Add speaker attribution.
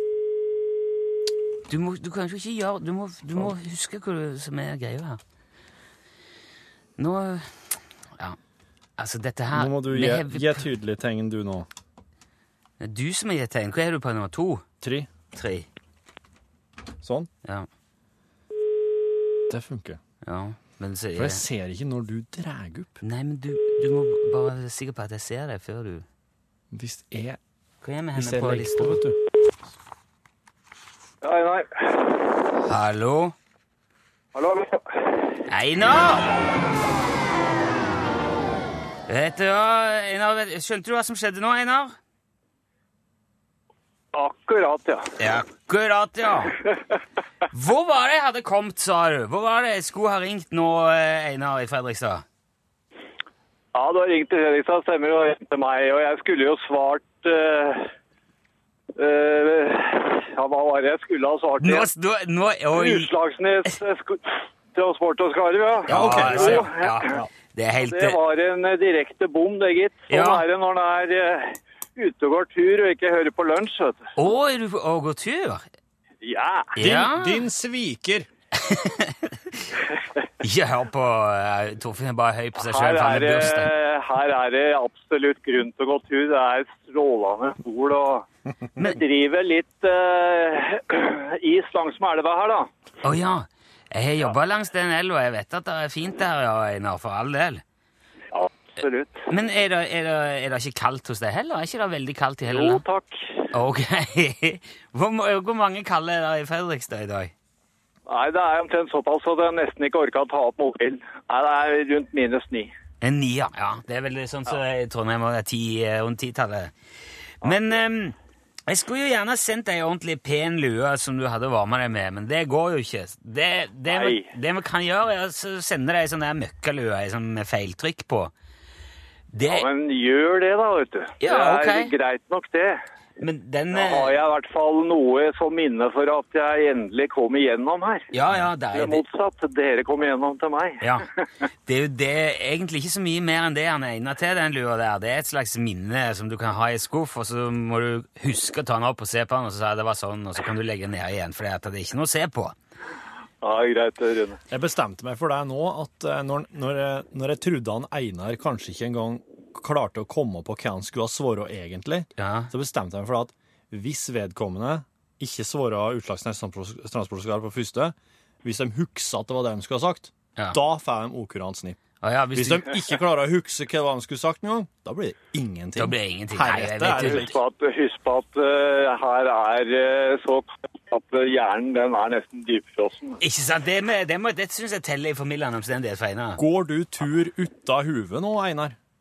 Speaker 1: Du, må, du kan jo ikke gjøre Du må, du må huske hva du- som er greia her. Nå Ja, altså, dette her
Speaker 2: Nå må du
Speaker 1: vi
Speaker 2: gi,
Speaker 1: har-
Speaker 2: gi tydelig tegn, du nå.
Speaker 1: Det er Du som har gitt tegn. Hva er du på nummer to?
Speaker 2: Tre.
Speaker 1: Tre?
Speaker 2: Sånn.
Speaker 1: Ja.
Speaker 2: Det funker.
Speaker 1: ja. Men så
Speaker 2: For
Speaker 1: er
Speaker 2: jeg ser ikke når du drar opp.
Speaker 1: Nei, men du, du må bare være sikker på at jeg ser deg før du
Speaker 2: Hvis jeg,
Speaker 1: Hva er med
Speaker 2: hvis
Speaker 1: henne
Speaker 2: jeg
Speaker 1: på
Speaker 2: legger
Speaker 1: lista?
Speaker 2: på, vet du.
Speaker 3: Nei, nei.
Speaker 1: Hallo?
Speaker 3: Hallo, hallo.
Speaker 1: Einar! Vet du hva, Einar, vet- skjønte du hva som skjedde nå, Einar?
Speaker 3: Akkurat, ja.
Speaker 1: Akkurat, ja. Hvor var det jeg hadde kommet, sa du? Hvor var det jeg skulle ha ringt nå, eh, Einar i Fredrikstad?
Speaker 3: Ja, du har ringt til Fredrikstad, stemmer og ringt til meg. Og jeg skulle jo svart eh, eh, Ja, hva var det jeg skulle ha svart?
Speaker 1: Nå,
Speaker 3: igjen?
Speaker 1: s- nå, nå oi.
Speaker 3: Utslagsnes eh, sk- Transport og Skarv, ja.
Speaker 1: Ja,
Speaker 2: ok.
Speaker 1: altså,
Speaker 3: Jo,
Speaker 1: ja. Det er helt
Speaker 3: Det var en eh, direkte bom, det, gitt. Sånn
Speaker 1: Ja.
Speaker 3: er det når en er eh, ute og går tur og ikke hører på lunsj, vet du.
Speaker 1: eh, Å, er du på å, går tur?
Speaker 3: Ja.
Speaker 2: Din,
Speaker 1: Ja.
Speaker 2: din sviker.
Speaker 1: Ikke hør på eh, Torfinn, er bare høy på seg
Speaker 3: Her
Speaker 1: sjøl.
Speaker 3: er, det- her er det absolutt grunn til å gå tur. Det er strålende sol og Det driver litt eh, is langsmed elva her, da.
Speaker 1: Å ja. Jeg har jobba langs den elva, jeg vet at det er fint der, ja, Einar, for all del.
Speaker 3: Absolutt.
Speaker 1: Men er det, er, det, er det ikke kaldt hos deg heller? Er ikke det veldig kaldt i hele
Speaker 3: Jo,
Speaker 1: landet?
Speaker 3: takk.
Speaker 1: Ok. Hvor, ma- hvor mange kalde er det i Fredrikstad i dag?
Speaker 3: Nei, det er omtrent såpass at jeg nesten ikke orka å ta opp mobilen. Nei, det er rundt minus ni.
Speaker 1: En nier, ja. Det er vel sånn som i Trondheim og det er ti, eh, rundt titallet. Men ehm, jeg skulle jo gjerne sendt deg en ordentlig pen lue som du hadde varma deg med, men det går jo ikke. Det, det, vi,
Speaker 3: Nei.
Speaker 1: det vi kan gjøre, er å sende deg en sånn der møkkalue ei sånn med feiltrykk på. Det,
Speaker 3: Ja,
Speaker 1: men,
Speaker 3: men gjør det, da, vet du.
Speaker 1: Ja,
Speaker 3: Det
Speaker 1: ok.
Speaker 3: er greit nok, det.
Speaker 1: den
Speaker 3: Da
Speaker 1: eh,
Speaker 3: har jeg i hvert fall noe som minne for at jeg endelig kom igjennom her.
Speaker 1: Ja, ja, det
Speaker 3: Det er
Speaker 1: er det.
Speaker 3: motsatt. Dere kom igjennom til meg.
Speaker 1: Ja. Det er jo det, egentlig ikke så mye mer enn det han er egnet til, den lua der. Det er et slags minne som du kan ha i skuff, og så må du huske å ta den opp og se på den, og så sa jeg det var sånn, og så kan du legge den ned igjen, for det er at det er ikke noe å se på.
Speaker 3: Ja, greit, Rune.
Speaker 2: Jeg bestemte meg for det nå, at eh, når, når, jeg- når jeg trodde han Einar kanskje ikke engang klarte å komme på hva han skulle ha svart egentlig,
Speaker 1: Ja.
Speaker 2: så bestemte jeg meg for det at hvis vedkommende ikke svara utslagsnes transportskar på første, hvis de huksa at det var det de skulle ha sagt,
Speaker 1: Ja.
Speaker 2: da får de okurant snipp.
Speaker 1: Å ja, hvis
Speaker 2: Hvis
Speaker 1: du,
Speaker 2: de ikke klarer å hukse hva de skulle sagt engang, da blir det ingenting.
Speaker 1: Da blir det ingenting. Nei, jeg
Speaker 2: Heretter
Speaker 1: vet jo-
Speaker 2: er det
Speaker 3: Husk på at, husk på at eh, her er eh, så kaldt at eh, hjernen den er nesten dypfrossen.
Speaker 1: ikke sant? Det, med, det, må, det synes jeg teller i formidlende omstendighet for Einar.
Speaker 2: Går du tur uta huvet nå, Einar?